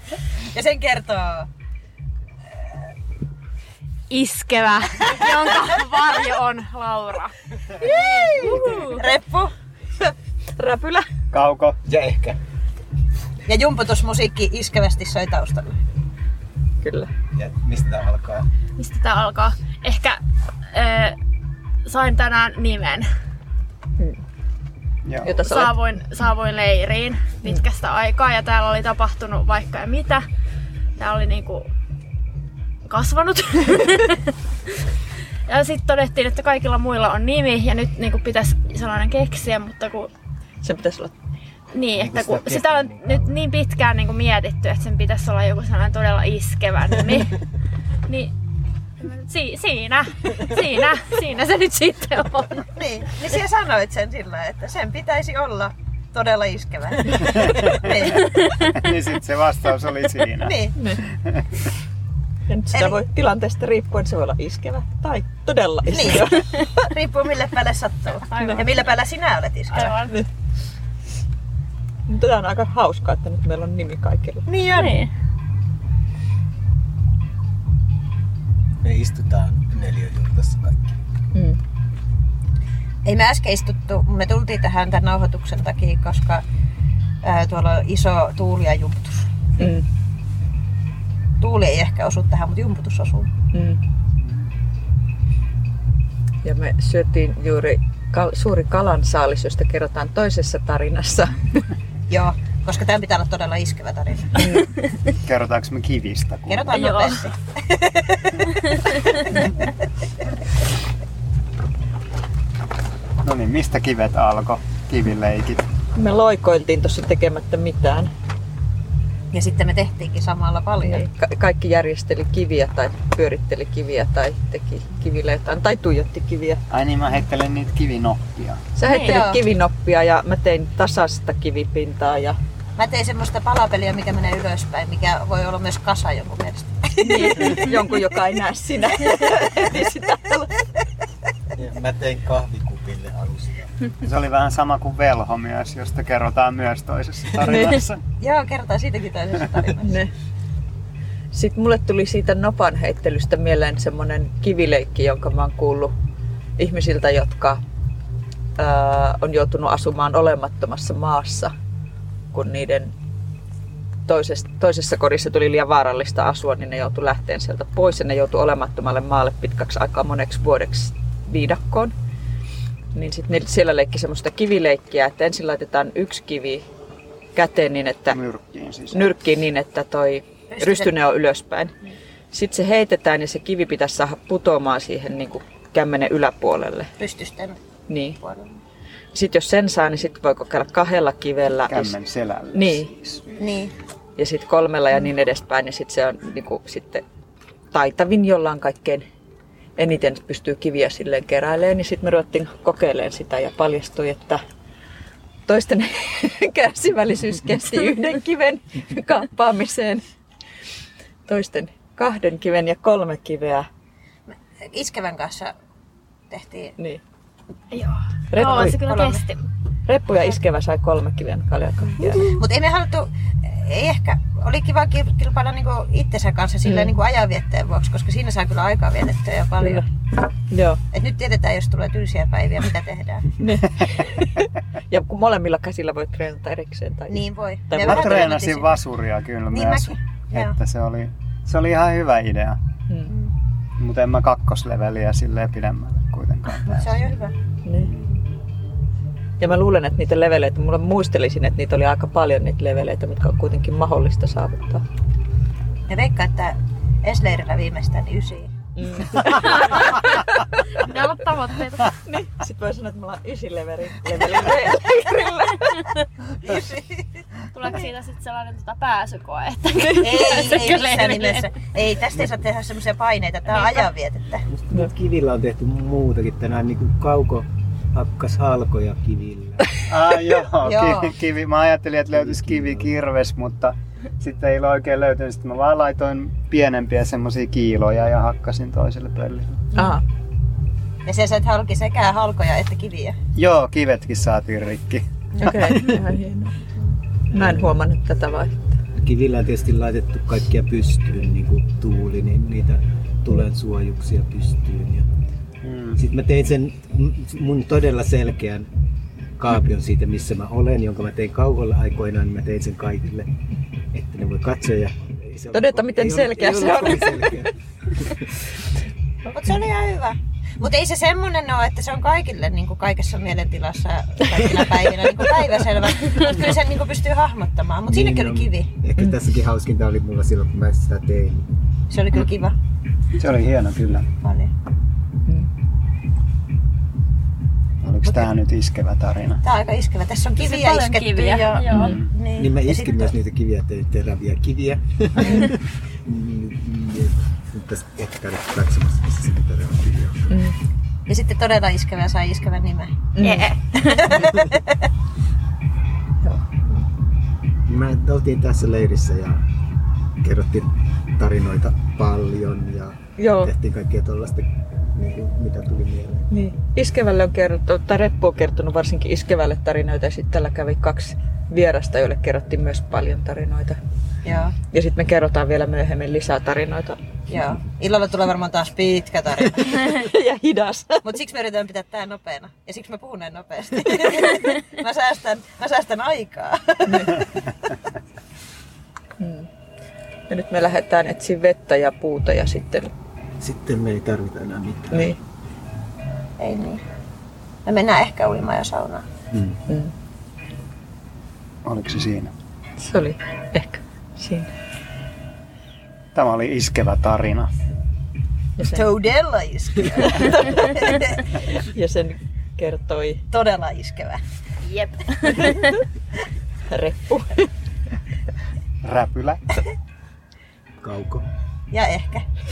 ja sen kertoo Iskevä, jonka varjo on Laura. Reppu, Räpylä Kauko ja ehkä. ja jumputusmusiikki iskevästi soi taustalla. Kyllä. Ja mistä tää alkaa? Mistä tää alkaa? Ehkä äh, sain tänään nimen. Joo. Jota sä olet. Saavuin, saavuin leiriin pitkästä aikaa ja täällä oli tapahtunut vaikka ja mitä. Täällä oli niinku kasvanut. ja sitten todettiin, että kaikilla muilla on nimi ja nyt niinku pitäisi sellainen keksiä, mutta kun Sen pitäisi olla. Niin, Niinku että kun sitä sitä on pitkään nyt niin pitkään niin kuin mietitty, että sen pitäisi olla joku sellainen todella iskevä nimi. niin si- siinä, siinä, siinä se nyt sitten on. Niin, niin sinä sanoit sen sillä, että sen pitäisi olla todella iskevä. niin, niin sit se vastaus oli siinä. niin. Ja nyt sitä Eli- voi tilanteesta riippuen, se voi olla iskevä tai todella iskevä. Niin. Riippuu mille päälle sattuu. Aivan. Ja millä päällä sinä olet iskevä. Aivan. Niin. Tätä on aika hauskaa, että nyt meillä on nimi kaikilla. Niin on. Niin. Me istutaan neljöjurtassa kaikki. Mm. Ei me äsken istuttu, me tultiin tähän tämän nauhoituksen takia, koska ää, tuolla on iso tuuli ja jumputus. Mm. Tuuli ei ehkä osu tähän, mutta jumputus osuu. Mm. Ja me syötiin juuri kal- suuri kalan saalis, josta kerrotaan toisessa tarinassa. Joo, koska tämän pitää olla todella iskevä tarina. Kerrotaanko me kivistä? kun- Kerrotaan Joo. nopeasti. No niin, mistä kivet alko? Kivileikit. Me loikoiltiin tossa tekemättä mitään. Ja sitten me tehtiinkin samalla paljon. Niin. Ka- kaikki järjesteli kiviä tai pyöritteli kiviä tai teki kivillä jotain tai tuijotti kiviä. Ai niin, mä heittelen niitä kivinoppia. Niin, Sä heittelit joo. kivinoppia ja mä tein tasaista kivipintaa ja Mä tein semmoista palapeliä, mikä menee ylöspäin, mikä voi olla myös kasa jonkun mielestä. Niin. jonkun, joka ei näe sinä. Eli sitä Ja Niin, mä tein kahvikupille alusta. Se oli vähän sama kuin velho myös, josta kerrotaan myös toisessa tarinassa. Joo, kertaa siitäkin toisessa tarinassa. ne. Sitten mulle tuli siitä nopan heittelystä mieleen semmoinen kivileikki, jonka mä oon kuullut ihmisiltä, jotka ää, on joutunut asumaan olemattomassa maassa, kun niiden toisessa, toisessa kodissa tuli liian vaarallista asua, niin ne joutui lähteen sieltä pois ja ne joutui olemattomalle maalle pitkäksi aikaa moneksi vuodeksi viidakkoon. Niin sitten siellä leikki semmoista kivileikkiä, että ensin laitetaan yksi kivi käteen niin, että Myrkkiin siis. nyrkkiin niin, että toi Rystyne. rystyne on ylöspäin. Sitten se heitetään ja se kivi pitäisi saada putoamaan siihen niin kuin kämmenen yläpuolelle. Pystysten Niin. puolella. Sitten jos sen saa, niin sitten voi kokeilla kahdella kivellä ja s- Kämmen selällä Niin. siis. Niin. ja sitten kolmella ja niin edespäin. Ja sitten se on niin kuin, sitten taitavin, jolla on kaikkein eniten pystyy kiviä silleen keräilemään. Niin sitten me ruvettiin kokeilemaan sitä ja paljastui, että toisten kärsivällisyys kesti yhden kiven kaappaamiseen. Toisten kahden kiven ja kolme kiveä. Iskevän kanssa tehtiin. Niin. Joo. Red Kauan se Bull. kyllä Kolme. kesti. Reppu ja iskevä sai kolme kiven kaljakahvia. Mutta ei me haluttu, ei ehkä, oli kiva kil- kilpailla niinku itsensä kanssa sillä mm. niinku ajanvietteen vuoksi, koska siinä saa kyllä aikaa vietettyä ja paljon. Kyllä. Joo. Et nyt tiedetään, jos tulee tylsiä päiviä, mitä tehdään. Ja kun molemmilla käsillä voit treenata erikseen. Tai... Niin voi. Tai Me Mä vähän treenasin treenattiin vasuria kyllä Niin myös. mäkin, joo. Että se oli, se oli ihan hyvä idea. Mm. Mutta en mä kakkosleveliä silleen pidemmälle kuitenkaan. siinä. Se on jo hyvä. Niin. Ja mä luulen, että niitä leveleitä, mulla muistelisin, että niitä oli aika paljon niitä leveleitä, mitkä on kuitenkin mahdollista saavuttaa. Ja veikkaan, että Esleirillä viimeistään niin ysiin. Mm. Ne ovat tavoitteita. Sitten voi sanoa, että mulla on ysi leveri. Tuleeko siitä sitten sellainen tota pääsykoe? Että Ei, ei Kyllä missään ei. nimessä. Ei, tästä ei saa tehdä semmoisia paineita. Tää on ajanvietettä. No kivillä on tehty muutakin tänään, niin kuin kauko hakkas halkoja kivillä. Ah, joo, Joo. Kivi, kivi. Mä ajattelin, että löytyisi kivi kirves, mutta sitten ei oikein löytynyt. Sitten mä vaan laitoin pienempiä semmoisia kiiloja ja hakkasin toiselle pöllille. Aha. Ja sä sait halki sekä halkoja että kiviä. Joo, kivetkin saatiin rikki. Okei, okay, ihan hienoa. Mä en huomannut tätä vaihetta. Kivillä on tietysti laitettu kaikkia pystyyn, niin kuin tuuli, niin niitä tulen suojuksia pystyyn. Ja... Mm. Sitten mä tein sen m- mun todella selkeän kaapion siitä, missä mä olen, jonka mä tein kaukolla aikoinaan, niin mä tein sen kaikille, että ne voi katsoa. Ja ei se ole- Todeta, miten ei ole- selkeä ei se ole on. kovin selkeä. Mutta No, se oli ihan hyvä. Mutta ei se semmonen ole, että se on kaikille niin kuin kaikessa mielentilassa kaikkina päivinä niin kuin päiväselvä. Mutta kyllä sen niin kuin pystyy hahmottamaan. Mutta siinäkin oli on. kivi. Niin, Ehkä tässäkin hauskinta oli mulla silloin, kun mä sitä tein. Se oli kyllä kiva. Se oli hieno kyllä. Paljon. Mm. Oliko tää nyt iskevä tarina? Tää on aika iskevä. Tässä on kiviä paljon isketty. kiviä, Ja, joo. Niin, Niin mä ja iskin sitten- myös niitä kiviä, tein teräviä kiviä. Niin, Nyt niin, tässä ehkä käydä katsomassa, missä se terävä kivi on. Mm. Ja sitten todella iskevä sai iskevän nimen. Yeah. Me oltiin tässä leirissä ja kerrottiin tarinoita paljon ja Joo. tehtiin kaikkea tuollaista, niin kuin, mitä tuli mieleen. Niin. Iskevälle on kerrottu, tai Reppu on kertonut varsinkin Iskevälle tarinoita ja sitten tällä kävi kaksi vierasta, joille kerrottiin myös paljon tarinoita. Joo. Ja sitten me kerrotaan vielä myöhemmin lisää tarinoita. Joo. Illalla tulee varmaan taas pitkä tarina. ja hidas. Mutta siksi me yritetään pitää tää nopeena. Ja siksi mä puhun näin nopeasti. mä, säästän, mä säästän aikaa. Mm. Ja nyt me lähdetään etsimään vettä ja puuta ja sitten... Sitten me ei tarvita enää mitään. Niin. Ei niin. Me mennään ehkä uimaan ja saunaan. Mm. Mm. Oliko se siinä? Se oli ehkä siinä. Tämä oli iskevä tarina. Ja sen, Todella iskevä. ja sen kertoi Todella iskevä. Jep. Reppu. Räpylä. Kauko. Ja ehkä.